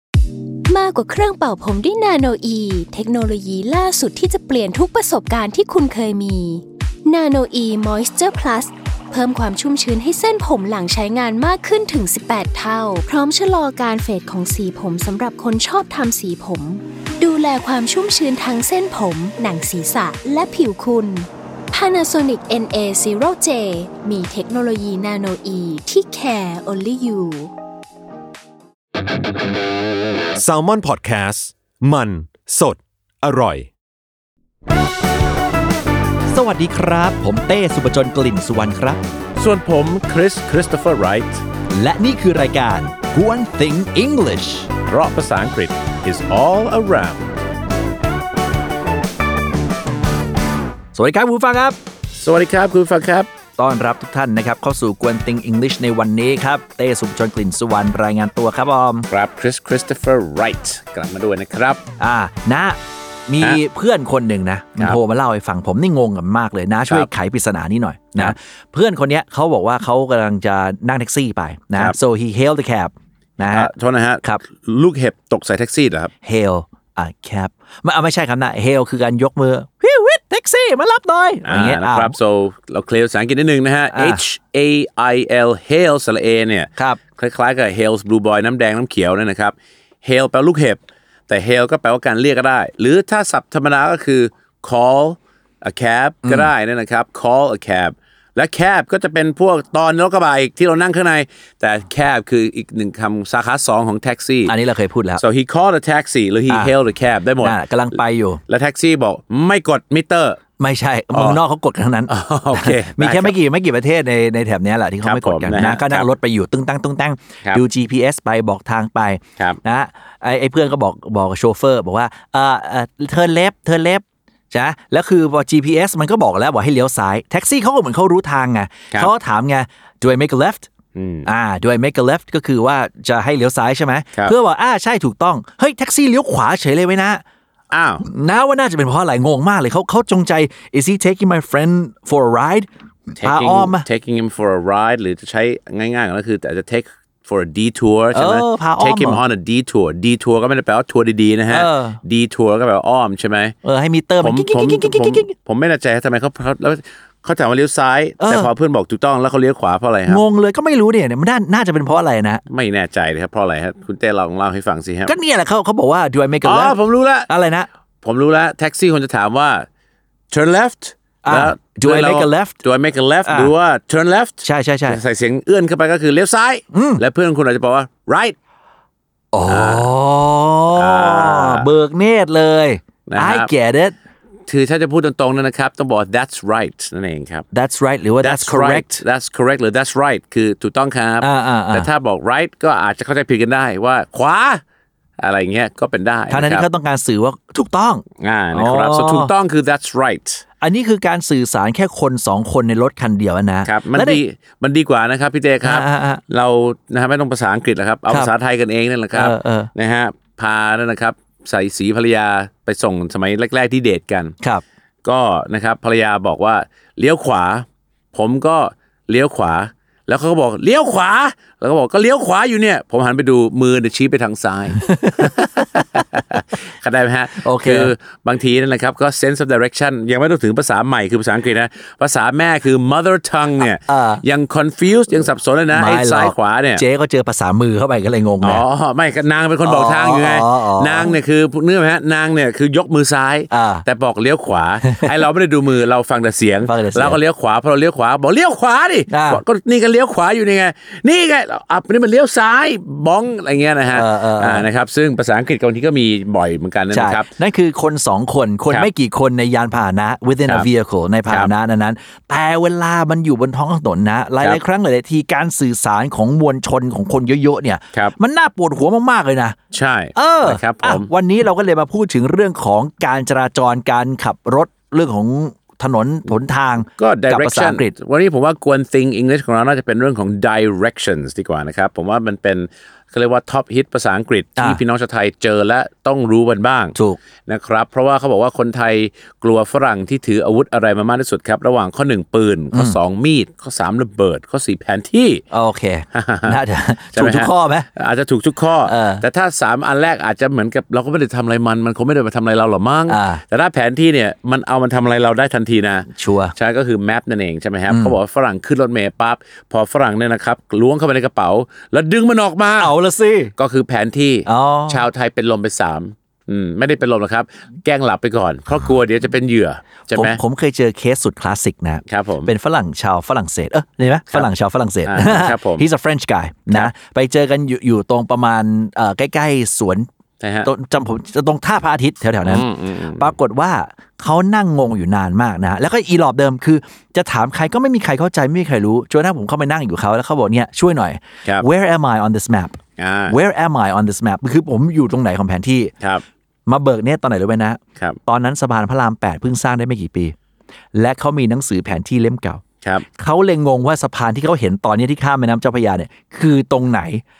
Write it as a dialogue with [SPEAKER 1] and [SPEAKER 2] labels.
[SPEAKER 1] มากกว่าเครื่องเป่าผมด้วยนาโนอีเทคโนโลยีล่าสุดที่จะเปลี่ยนทุกประสบการณ์ที่คุณเคยมีนาโนอีมอยส์เจอร์พลัสเพิ่มความชุ่มชื้นให้เส้นผมหลังใช้งานมากขึ้นถึง 18 เท่า พร้อมชะลอการเฟดของสีผมสำหรับคนชอบทำสีผม ดูแลความชุ่มชื้นทั้งเส้นผม หนังศีรษะและผิวคุณ Panasonic NA0J มีเทคโนโลยีนาโนอีที่ care only you
[SPEAKER 2] แซลมอนพอดแคสต์มันสดอร่อย
[SPEAKER 3] สวัสดีครับ ผมเต้สุปจนกลิ่นสุวรรณครับ
[SPEAKER 4] ส่วนผมคริสคริส t ตเฟอร์ไรท์
[SPEAKER 3] และนี่คือรายการ g o n Thing English
[SPEAKER 4] เพราะภาษาอังกฤษ is all around
[SPEAKER 3] สวัสดีครับคุณผู้ฟังครับ
[SPEAKER 4] สวัสดีครับ คุณผู้ฟังครับ
[SPEAKER 3] ต้อนรับทุกท่านนะครับ เข้าสู่ g o n Thing English ในวันนี้ครับ เต้สุปจนกลิ่นสุวรรณรายงานตัวครับออม
[SPEAKER 4] ครับคริสคริส t ตเฟอร์ไรท์กลับมาด้วยนะครับ
[SPEAKER 3] อ่านะมี
[SPEAKER 4] ฮะ
[SPEAKER 3] เพื่อนคนหนึ่งนะมัน
[SPEAKER 4] ครับ
[SPEAKER 3] โทรมาเล่าให้ฟังผมนี่งงกับมันมากเลยนะ ช่วย
[SPEAKER 4] ครับ
[SPEAKER 3] ไขปริศนานี้หน่อย
[SPEAKER 4] ครั
[SPEAKER 3] นะ
[SPEAKER 4] บ
[SPEAKER 3] เพื่อนคนเนี้ยเขาบอกว่าเขากำลังจะนั่งแท็กซี่ไปนะ
[SPEAKER 4] ครับ
[SPEAKER 3] so he hailed the cab นะฮะ
[SPEAKER 4] อ่ะโทษนะฮะ
[SPEAKER 3] ครับ
[SPEAKER 4] ลูกเห็บตกใส่แท็กซี่เหรอครับ
[SPEAKER 3] hail a cab ไม่เอาไม่ใช่ครับนะ hail คือการยกมือฮิวิทแท็กซี่มารับหน่อยอย่างเงี้ย
[SPEAKER 4] นะครับ
[SPEAKER 3] อ้าว
[SPEAKER 4] so เราเคลียร์ภาษาอังกฤษนิดนึงนะฮะ
[SPEAKER 3] อ่า
[SPEAKER 4] H A I L hail สระเอเนี่ย
[SPEAKER 3] ครับ
[SPEAKER 4] คล้ายๆกับ Hales Blue Boy น้ำแดงน้ำเขียวนั่นนะครับ Hail แปลว่าลูกเห็บ แต่ Hail ก็แปลว่าการเรียกก็ได้ หรือถ้าศัพท์ธรรมดาก็คือ call a cab ก็ได้นั่นนะครับ call a cab และ cab ก็จะเป็นพวกตอนรถกระบะอีกที่เรานั่งข้างใน แต่ cab คืออีกหนึ่งคำสาขาสองของแท็กซี่
[SPEAKER 3] อันนี้เราเคยพูดแล้ว
[SPEAKER 4] so he called a taxi หรือ he
[SPEAKER 3] อ่ะ
[SPEAKER 4] hailed a cab ได้หมด
[SPEAKER 3] น่ะกำลังไปอยู่
[SPEAKER 4] และแท็กซี่บอกไม่กดมิเตอร์
[SPEAKER 3] ไม่ใช่เมืองนอกเขากดกันทั้งนั้น
[SPEAKER 4] อ๋อโอเค
[SPEAKER 3] มี
[SPEAKER 4] ได้ค
[SPEAKER 3] แค่
[SPEAKER 4] รับ
[SPEAKER 3] ไม่กี่ไม่กี่ประเทศในในแถบเนี้ยแหละที่เขา
[SPEAKER 4] ครับ
[SPEAKER 3] ไม่กดกัน
[SPEAKER 4] ผมนะ
[SPEAKER 3] นะ
[SPEAKER 4] ฮะ
[SPEAKER 3] ก็นั่
[SPEAKER 4] ครั
[SPEAKER 3] ง
[SPEAKER 4] บ
[SPEAKER 3] รถไปอยู่ตึ้งตั้งตุ้งตั้ง
[SPEAKER 4] ครับ
[SPEAKER 3] ดู GPS ไปบอกทางไป
[SPEAKER 4] ครับ
[SPEAKER 3] นะไอไอเพื่อนก็บอกบอกโชเฟอร์ บอกว่าเออเออเทิร์นเลฟเทิร์นเลฟจ้ะแล้วคือพอ GPS มันก็บอกแล้วบอกให้เลี้ยวซ้ายแท็กซี่เขาก็เหมือนเขารู้ทางไง
[SPEAKER 4] ครับ
[SPEAKER 3] เขาก็ถามไง do I make a left อ่า do I make a left ก็คือว่าจะให้เลี้ยวซ้ายใช่ไหม
[SPEAKER 4] ครับ
[SPEAKER 3] เพื่อนบอกอ่าใช่ถูกต้องเฮ้ยแท็กซี่เลี้ยวขวาเฉยเลยไว้นะ
[SPEAKER 4] อ้าว
[SPEAKER 3] นะว่าน่าจะเป็นเพราะอะไรงงมากเลยเขาเขาจงใจ is he taking my friend for a ride พา
[SPEAKER 4] taking
[SPEAKER 3] อ้อมมา
[SPEAKER 4] taking him for a ride หรือจะใช้ง่ายๆก็คือแต่จะ take for a detour ใช่ไหม
[SPEAKER 3] เออพาอ้อม
[SPEAKER 4] take him on a detour detour ก็ไม่ได้แปลว่าทัวร์ดีๆนะฮะ
[SPEAKER 3] เออ
[SPEAKER 4] detour ก็แปลว่าอ้อมใช่ไหม
[SPEAKER 3] เออให้มิเตอร์
[SPEAKER 4] ผ
[SPEAKER 3] มัน
[SPEAKER 4] ม
[SPEAKER 3] กิ๊ก
[SPEAKER 4] ผม
[SPEAKER 3] กิ๊กกิ๊ก
[SPEAKER 4] ผม
[SPEAKER 3] กิ๊กกิ๊กกิ๊ก
[SPEAKER 4] ผมไม่แน่ใจทำไมเขาเขาแล้วเขาถามว่าเลี้ยวซ้าย
[SPEAKER 3] เออ
[SPEAKER 4] แต่พอเพื่อนบอกถูกต้องแล้วเขาเลี้ยวขวาเพราะอะไรฮะ
[SPEAKER 3] งงเลยก็ไม่รู้เนี่ยเนี่ยมันน่าน่าจะเป็นเพราะอะไรนะ
[SPEAKER 4] ไม่แน่ใจเลยครับเพราะอะไรฮะคุณเต้ลองเล่าให้ฟังสิฮะ
[SPEAKER 3] ก็เนี่ยแหละเขาเขาบอกว่า do I make a
[SPEAKER 4] อ๋อ
[SPEAKER 3] left
[SPEAKER 4] ผมรู้ละ
[SPEAKER 3] อะไรนะ
[SPEAKER 4] ผมรู้ละแท็กซี่คนจะถามว่า turn left
[SPEAKER 3] อ่า
[SPEAKER 4] แล้ว
[SPEAKER 3] do I make a left?
[SPEAKER 4] do I make a left
[SPEAKER 3] อ่า
[SPEAKER 4] หรือว่า turn left
[SPEAKER 3] ใช่ใช่ใช่
[SPEAKER 4] ใส่เสียงเอื้อนเข้าไปก็คือเลี้ยวซ้าย และเพื่อนคุณอาจจะบอกว่า right
[SPEAKER 3] อ๋ออา เบิกเนตรเลย
[SPEAKER 4] นะครับ
[SPEAKER 3] I get it
[SPEAKER 4] คือถ้าจะพูดตรงๆเนี่ยนะครับ ต้องบอกว่า that's right นั่นเองครับ
[SPEAKER 3] that's right หรือว่า that's
[SPEAKER 4] right
[SPEAKER 3] correct
[SPEAKER 4] that's correct หรือ that's right คือถูกต้องครับ
[SPEAKER 3] อ่าอ่าอ่า
[SPEAKER 4] แต่ถ้าบอก right ก็อาจจะเข้าใจผิดกันได้ว่าขวา อะไรอย่างเงี้ยก็เป็นได้
[SPEAKER 3] ทางนั้น
[SPEAKER 4] นะค
[SPEAKER 3] ที่
[SPEAKER 4] รั
[SPEAKER 3] เขา
[SPEAKER 4] บ
[SPEAKER 3] ต้องการสื่อว่าถูกต้อง
[SPEAKER 4] อ่านะครับ
[SPEAKER 3] อ๋อ
[SPEAKER 4] so ถูกต้องคือ that's right
[SPEAKER 3] อันนี้คือการสื่อสารแค่คนสองคนในรถคันเดียวนะครับ
[SPEAKER 4] มัน
[SPEAKER 3] และใน
[SPEAKER 4] ดีมันดีกว่านะครับพี่เจครับ
[SPEAKER 3] อ่าอ่าอ่า
[SPEAKER 4] เรานะฮะไม่ต้องภาษาอังกฤษแล้วครับ เอา
[SPEAKER 3] ครับ
[SPEAKER 4] ภาษาไทยกันเองนั่นแหละครับ
[SPEAKER 3] เออเออ
[SPEAKER 4] นะฮะพานั่นนะครับ ใส่สีภรรยาไปส่งสมัยแรก ๆ ที่เดทกัน
[SPEAKER 3] ครับ
[SPEAKER 4] ก็นะครับภรรยาบอกว่าเลี้ยวขวา ผมก็เลี้ยวขวา แล้วเขาก็บอกเลี้ยวขวา แล้วก็บอกก็เลี้ยวขวาอยู่เนี่ย ผมหันไปดูมือเนี่ยชี้ไปทางซ้าย เข้าใจไหมฮะ
[SPEAKER 3] โอเค
[SPEAKER 4] อบางทีนั่นแหละครับก็ sense of direction ยังไม่ต้องถึงภาษาใหม่คือภาษาอังกฤษนะ ภาษาแม่คือ mother tongue เนี่ยยัง confused ยังสับสนเลยนะไอ้
[SPEAKER 3] ไม่หร
[SPEAKER 4] ซ้า
[SPEAKER 3] อย ก
[SPEAKER 4] ขวาเนี่ย
[SPEAKER 3] เจ๊ก็เจอภาษามือเข้าไปก็เลยงง
[SPEAKER 4] อ๋
[SPEAKER 3] นะ
[SPEAKER 4] อ ไม่ก็นางเป็นคนบอกทางอยู่ไง
[SPEAKER 3] อ๋ออ๋ออ๋อน
[SPEAKER 4] างเนี่ยคือเนื้อไหมฮะนางเนี่ยคือยกมือซ้าย
[SPEAKER 3] อ่า
[SPEAKER 4] แต่บอกเลี้ยวข วา ไอเราไม่ได้ดูมือเราฟังแต่เสียง
[SPEAKER 3] ฟังแต่เสียง
[SPEAKER 4] เราก็เลี้ยวขวาพอเราเลี้ยวขวาบอกเลี้ยวขวาดิ
[SPEAKER 3] อ่า
[SPEAKER 4] บอกก็นี่ก็เลี้ยวขวาอยู่นี่ไงนี่ไงอับนี่มันเลี้ยวซ้ายบ้องอะไรเงี้ยนะฮะ
[SPEAKER 3] เออเออเอออ่
[SPEAKER 4] นะครับซึ่งภาษาอังกฤษกับบางทีก็มีบ่อยเหมือนกันนะ
[SPEAKER 3] ใช่
[SPEAKER 4] ครับ
[SPEAKER 3] นั่นคือคนสองคนคน
[SPEAKER 4] ครับ
[SPEAKER 3] ไม่กี่คนในยานพาหนะ within
[SPEAKER 4] ครั
[SPEAKER 3] a
[SPEAKER 4] บ
[SPEAKER 3] vehicle ในพาหนะนั้นๆแต่เวลามันอยู่บนท้องถนนนะ หลายๆครั้งหลายๆทีการสื่อสารของมวลชนของคนเยอะๆเนี่ย
[SPEAKER 4] ครับ
[SPEAKER 3] มันน่าปวดหัวมากๆเลยนะ
[SPEAKER 4] ใช่
[SPEAKER 3] เออ
[SPEAKER 4] นะครับผ
[SPEAKER 3] อ่ะ
[SPEAKER 4] ม
[SPEAKER 3] วันนี้เราก็เลยมาพูดถึงเรื่องของการจราจรการขับรถเรื่องของถนนหนทาง
[SPEAKER 4] ก็
[SPEAKER 3] กัภาษา
[SPEAKER 4] direction
[SPEAKER 3] อังกฤษ
[SPEAKER 4] วันนี้ผมว่ากวน thing English ของเราน่าจะเป็นเรื่องของ directions ดีกว่านะครับ ผมว่ามันเป็น เขาเรียกว่าท็อปฮิตภาษาอังกฤษที่
[SPEAKER 3] อ่า
[SPEAKER 4] พี่น้องชาวไทยเจอและต้องรู้กันบ้าง
[SPEAKER 3] ถูก
[SPEAKER 4] นะครับเพราะว่าเขาบอกว่าคนไทยกลัวฝรั่งที่ถืออาวุธอะไรมามากที่สุดครับ ระหว่างข้อ 1 ปืน ข้อ 2 มีด ข้อ 3 ระเบิด ข้อ 4 แผนที่
[SPEAKER 3] โอเค น่าจะ
[SPEAKER 4] ใช่ไห
[SPEAKER 3] ถู
[SPEAKER 4] มฮะ
[SPEAKER 3] กทุกข้อไหม
[SPEAKER 4] อาจจะถูกทุกข้อ
[SPEAKER 3] เออ
[SPEAKER 4] แต่ถ้า 3 อันแรกอาจจะเหมือนกับเราก็ไม่ได้ทำอะไรมัน มันคงไม่ได้มาทำอะไรเราหรอกมั้ง
[SPEAKER 3] อ่า
[SPEAKER 4] แต่ถ้าแผนที่เนี่ยมันเอามันทำอะไรเราได้ทันทีนะ
[SPEAKER 3] ชัวร์
[SPEAKER 4] ใช่ก็คือแมปนั่นเองใช่ไหมครับเขาบอกว่าฝรั่งขึ้นรถเมล์ปั๊บพอฝรั่งเนี่ยนะครับล้วงเข้าไปในกระเป๋า แล้วดึงมันออกมา
[SPEAKER 3] เอาละสิ
[SPEAKER 4] ก็คือแผนที่
[SPEAKER 3] อ๋อ
[SPEAKER 4] ชาวไทยเป็นลมไปสามอืมไม่ได้เป็นลมหรอกครับ แกล้งหลับไปก่อนเพราะกลัวเดี๋ยวจะเป็นเหยื่อใช่
[SPEAKER 3] ผม
[SPEAKER 4] ไหม
[SPEAKER 3] ผมเคยเจอเคสสุดคลาสสิกนะ
[SPEAKER 4] ครับผม
[SPEAKER 3] เป็นฝรั่งชาวฝรั่งเศส เออนี่ไหมฝรั่งชาวฝรั่งเศส
[SPEAKER 4] อ่าครับผม
[SPEAKER 3] he's a French guy นะ ไปเจอกันอยู่อยู่ตรงประมาณเอ่อใกล้ ๆ สวน
[SPEAKER 4] นะฮะ
[SPEAKER 3] ตรงจำผมตรงท่าพระอาทิตย์แถว ๆ นั้น
[SPEAKER 4] อืมอืมอืม
[SPEAKER 3] ปรากฏว่าเขานั่งงงอยู่นานมากนะ แล้วก็อีหลอบเดิมคือ จะถามใครก็ไม่มีใครเข้าใจ ไม่มีใครรู้จนกระทั่งผมเข้าไปนั่งอยู่กับเขาแล้วเขาบอกเนี่ยช่วยหน่อย
[SPEAKER 4] ครับ
[SPEAKER 3] where am I on this map
[SPEAKER 4] อ่า
[SPEAKER 3] where am I on this map คือผมอยู่ตรงไหนของแผนที่
[SPEAKER 4] ครับ
[SPEAKER 3] มาเบิกเนี่ยตอนไหนรู้ไหมนะ
[SPEAKER 4] ครับ
[SPEAKER 3] ตอนนั้นสะพานพระราม 8 เพิ่งสร้างได้ไม่กี่ปี และเขามีหนังสือแผนที่เล่มเก่า
[SPEAKER 4] ครับ
[SPEAKER 3] เขาเลยงงว่าสะพานที่เขาเห็นตอนเนี้ยที่ข้ามแม่น้ำเจ้าพระยาเนี่ยคือตรงไหน